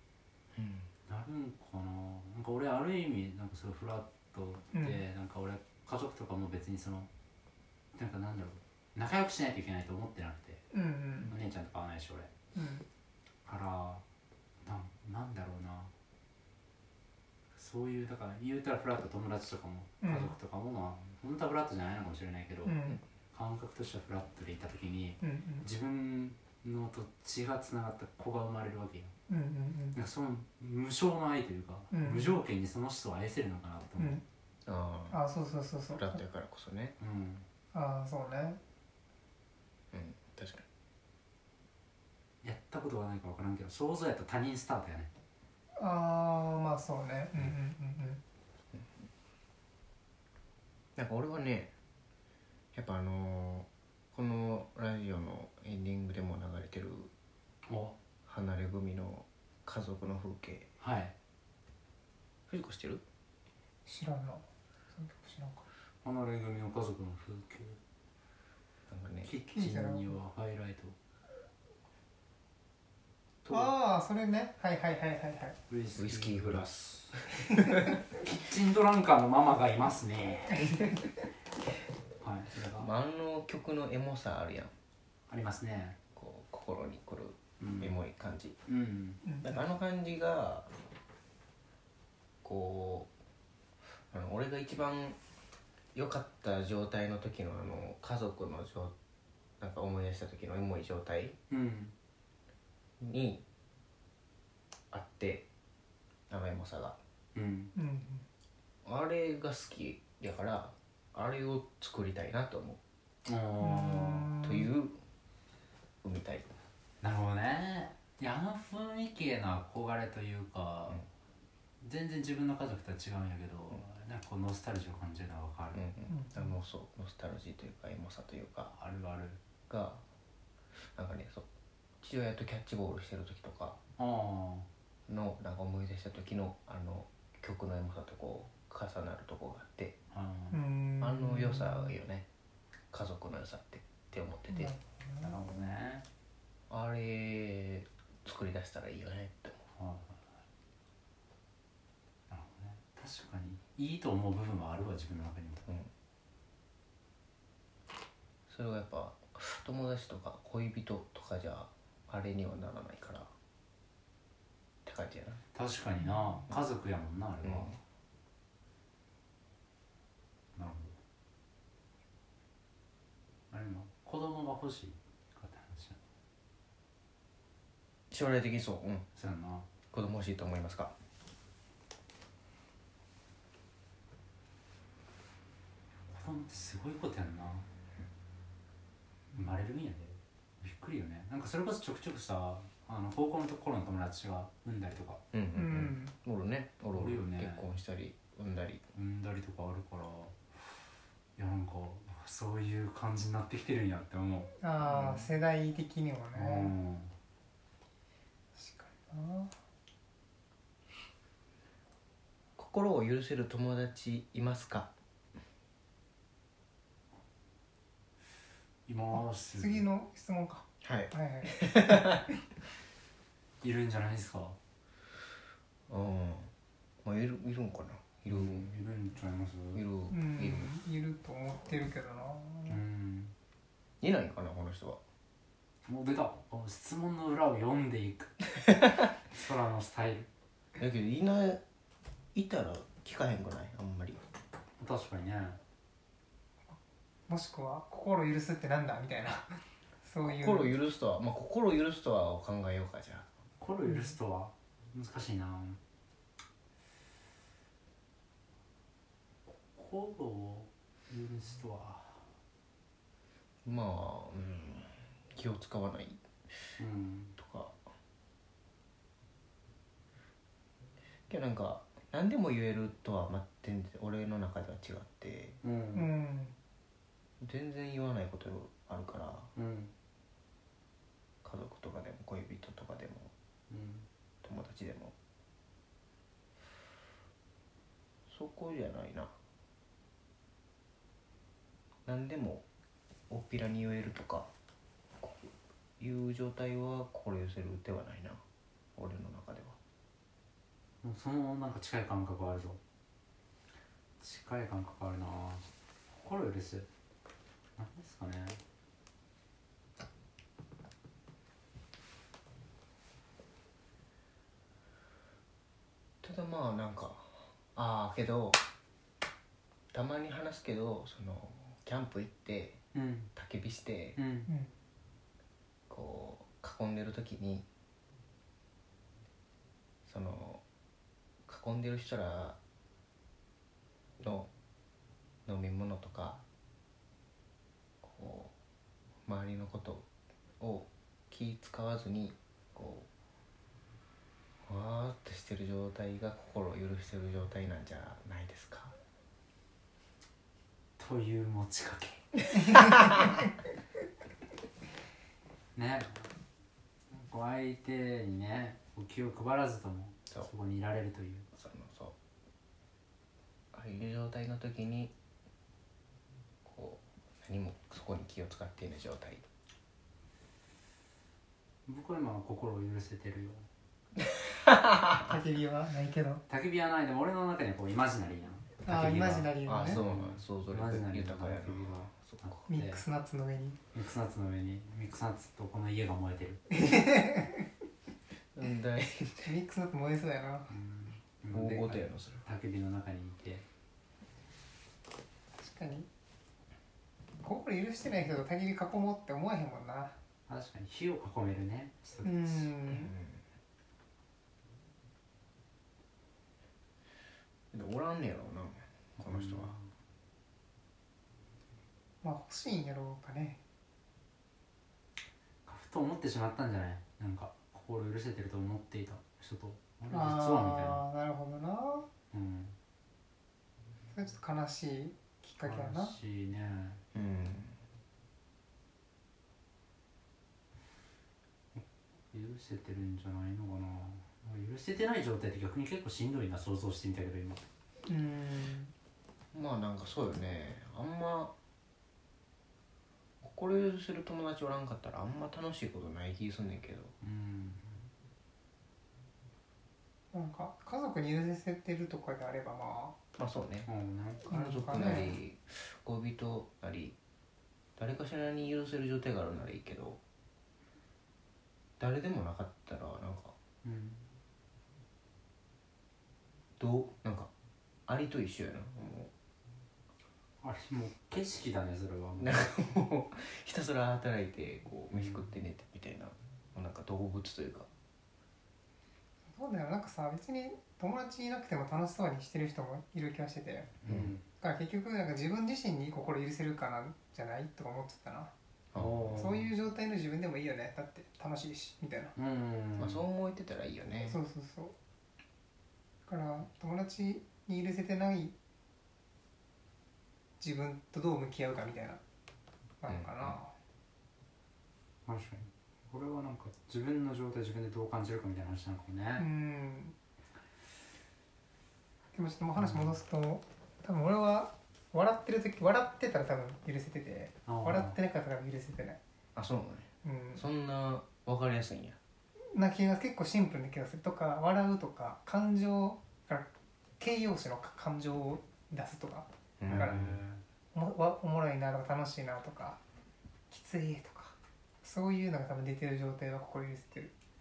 いうんなるんかななんか俺ある意味なんかそれフラットで、うんなんか俺家族とかも別にそのなんかなんだろう仲良くしないといけないと思ってなくて、うんうんお姉ちゃんとか会わないし俺うんからなんなんだろうなそういうだから言うたらフラット友達とかもうん家族とかも、まあ本当はフラットじゃないのかもしれないけど、うん感覚としてはフラットでいた時にうん自分のと血がつながった子が生まれるわけようんうんうんなんかその無償の愛というか、うん無条件にその人を愛せるのかなとうんう思う、あんああそうそうそうそうフラットやからこそねうんあそうねうん確かやったことがないか分からんけど想像やったら他人スタートやねああまあそうねうんうんうんうんになんか俺はねやっぱあのーこのラジオのエンディングでも流れてるお離れ組の家族の風景はい藤子してる知らんなその曲知らんか離れ組の家族の風景なんかねキッチンにはハイライトああそれねはいはいはいはいはいウイウイスキーグラス キッチンドランカーのママがいますねはいそれが、まああの曲のエモさあるやんありますねこう心にくるうんエモい感じうんうんなんかあの感じがこうあの俺が一番良かった状態の時のあの家族の状なんか思い出した時のエモい状態うんにあって生エモさがうんうんうんあれが好きだからあれを作りたいなと思おーうという生みたいなるほどねいやあの雰囲気への憧れというか、全然自分の家族とは違うんやけど、なんかこうノスタルジーを感じるのはわかうる、んううんんあのそうノスタルジーというかエモさというかあるあるがなんかねそう父親とキャッチボールしてる時とかああのなんか思い出した時のあの曲のエモさとこう重なるとこがあってあうーんあの良さがいいよね家族の良さってって思っててなるほどね、あれ作り出したらいいよねってはいなるほどね確かにいいと思う部分はあるわ自分の中にも思う、うん、それがやっぱ友達とか恋人とかじゃあれにはならないからって感じやな確かにな家族やもんなあれは、なるほどあれも子供が欲しいかって話や将来的にそううんそうやな子供欲しいと思いますか子供ってすごいことやんな生まれるんやでびっくりよねなんかそれこそちょくちょくさあの高校の頃の友達が産んだりとかうんううんんうんおるねおるおおるるよね結婚したり産んだり産んだりとかあるからいやなんかそういう感じになってきてるんやって思うああ世代的にはねうん確かにな心を許せる友達いますかいます次の質問かはいはいはいいるんじゃないですかうんまあいるいるんかないるいるんちゃいますいるういるんいると思ってるけどなうんいないかなこの人はもう出たこの質問の裏を読んでい く空のスタイルだけどいないいたら聞かへんくないあんまり確かにねもしくは心許すってなんだみたいな そういう心許すとはまあ心許すとはを考えようかじゃあ心を許すとは難しいな心を許すとはまあ、うん、気を使わないうんとかけどなんか何でも言えるとはまあ全然俺の中では違ってううんん全然言わないことあるからうんうん家族とかでも恋人とかでも友達でもそこじゃないな何でも大っぴらに言えるとかこういう状態は心寄せるではないな俺の中ではもうそのなんか近い感覚はあるぞ近い感覚あるな心を許す何ですかねただまあなんかああけどたまに話すけどそのキャンプ行ってうん焚き火してうんうんこう囲んでる時にその囲んでる人らの飲み物とかこう周りのことを気使わずにこうわーっとしてる状態が心を許してる状態なんじゃないですかという持ち かけねこう相手にねこう気を配らずともそうそこにいられるというそのそうああいう状態の時にこう何もそこに気を使っていない状態僕は今は心を許せてるよ焚き火はないけど焚き火はないでも俺の中にはこうイマジナリーなああ焚イき火はマジナリーのあねそうなん想像イマジナ力リー豊のかやな焚き火がそっかミックスナッツの上にミックスナッツの上にミックスナッツとこの家が燃えてるうん大ミックスナッツ燃えそうやなうん大でごとやなそれ焚き火の中にいて確かに心許してない人と他人に囲もうって思わへんもんな確かに火を囲めるね人うたちんでおらんねやろうなこの人は、まあ欲しいんやろうかねふと思ってしまったんじゃないなんか心許せてると思っていた人とあれ実はああーなるほどなみたいなうんそれちょっと悲しいきっかけやな悲しいねうん許せてるんじゃないのかな許せてない状態って逆に結構しんどいな想像してみたけど今うんまあなんかそうよねあんま心許せる友達おらんかったらあんま楽しいことない気すんねんけどうんなんか家族に許せてるとかであればままあそうねもうなんか家族なり恋人なり誰かしらに許せる状態があるならいいけど誰でもなかったらなんかうんどうなんかアリと一緒やなもあれもう景色だねそれはうなんかもう ひたすら働いてこう飯食って寝てみたいな、もうなんか動物というかあそうだよなんかさ別に友達いなくても楽しそうにしてる人もいる気がしててうんだから結局なんか自分自身に心許せるかなんじゃないとか思っちゃったなあそういうう状態の自分でもいいよねだって楽しいしみたいなうんまあそう思えてたらいいよねそうそうそうだから友達に許せてない自分とどう向き合うかみたいななのかな、確かにこれはなんか自分の状態自分でどう感じるかみたいな話なのかもうねんでもちょっともう話戻すと、多分俺は笑ってる時笑ってたら多分許せててあー笑ってなかったら多分許せてない、あそうねうそんな分かりやすいんやん、な気が結構シンプルな気がするとか笑うとか感情から形容詞の感情を出すとかうんだからうんおもわおもろいなとか楽しいなとかきついとかそういうのが多分出てる状態は心許せてる